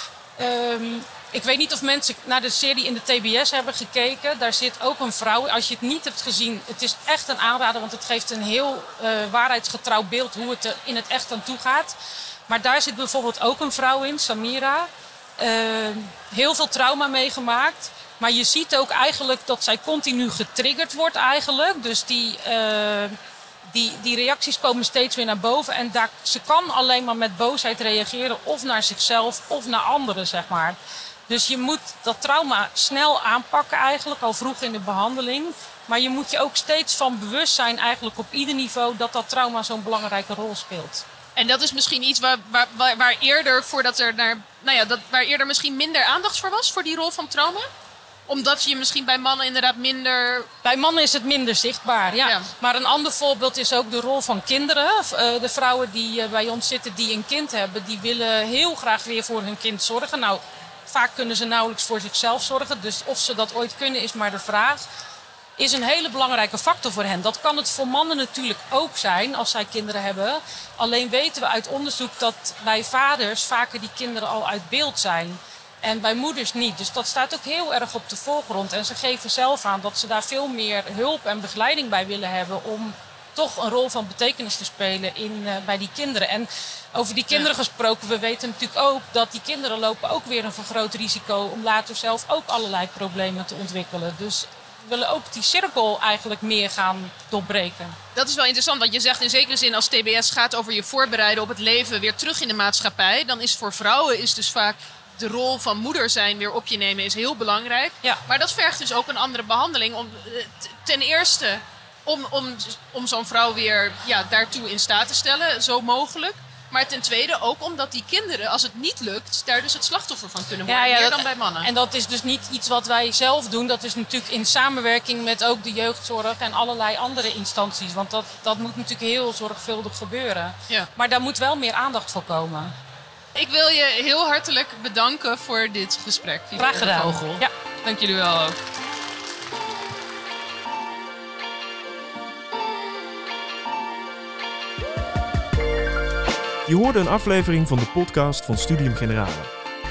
Uh, ik weet niet of mensen naar de serie in de TBS hebben gekeken. Daar zit ook een vrouw. Als je het niet hebt gezien, het is echt een aanrader, want het geeft een heel uh, waarheidsgetrouw beeld hoe het er in het echt aan toe gaat. Maar daar zit bijvoorbeeld ook een vrouw in, Samira. Ehm, heel veel trauma meegemaakt. Maar je ziet ook eigenlijk dat zij continu getriggerd wordt eigenlijk. Dus die ehm, die, die reacties komen steeds weer naar boven. En ze kan alleen maar met boosheid reageren. Of naar zichzelf of naar anderen, zeg maar. Dus je moet dat trauma snel aanpakken eigenlijk, al vroeg in de behandeling. Maar je moet je ook steeds van bewust zijn eigenlijk op ieder niveau dat dat trauma zo'n belangrijke rol speelt. En dat is misschien iets waar, waar, waar, eerder, voordat er naar, nou ja, dat, waar eerder misschien minder aandacht voor was, voor die rol van trauma? Omdat je misschien bij mannen inderdaad minder. Bij mannen is het minder zichtbaar, ja. Maar een ander voorbeeld is ook de rol van kinderen. Eh, de vrouwen die eh, bij ons zitten die een kind hebben, die willen heel graag weer voor hun kind zorgen. Nou, vaak kunnen ze nauwelijks voor zichzelf zorgen. Dus of ze dat ooit kunnen, is maar de vraag. Is een hele belangrijke factor voor hen. Dat kan het voor mannen natuurlijk ook zijn als zij kinderen hebben. Alleen weten we uit onderzoek dat bij vaders vaker die kinderen al uit beeld zijn. En bij moeders niet. Dus dat staat ook heel erg op de voorgrond. En ze geven zelf aan dat ze daar veel meer hulp en begeleiding bij willen hebben om toch een rol van betekenis te spelen in, uh, bij die kinderen. En over die kinderen gesproken, we weten natuurlijk ook dat die kinderen lopen ook weer een vergroot risico om later zelf ook allerlei problemen te ontwikkelen. Dus we willen ook die cirkel eigenlijk meer gaan doorbreken. Dat is wel interessant, want je zegt in zekere zin als TBS gaat over je voorbereiden op het leven weer terug in de maatschappij, dan is voor vrouwen is dus vaak de rol van moeder zijn weer op je nemen is heel belangrijk. Ja. Maar dat vergt dus ook een andere behandeling. Om, eh, ten eerste om, om, om zo'n vrouw weer ja, daartoe in staat te stellen, zo mogelijk. Maar ten tweede ook omdat die kinderen, als het niet lukt, daar dus het slachtoffer van kunnen worden. Ja, meer dan bij mannen. En dat is dus niet iets wat wij zelf doen. Dat is natuurlijk in samenwerking met ook de jeugdzorg en allerlei andere instanties. Want dat, dat moet natuurlijk heel zorgvuldig gebeuren. Ja. Maar daar moet wel meer aandacht voor komen. Ik wil je heel hartelijk bedanken voor dit gesprek. Graag gedaan. Vogel. Ja. Dank jullie wel ook. Je hoorde een aflevering van de podcast van Studium Generale.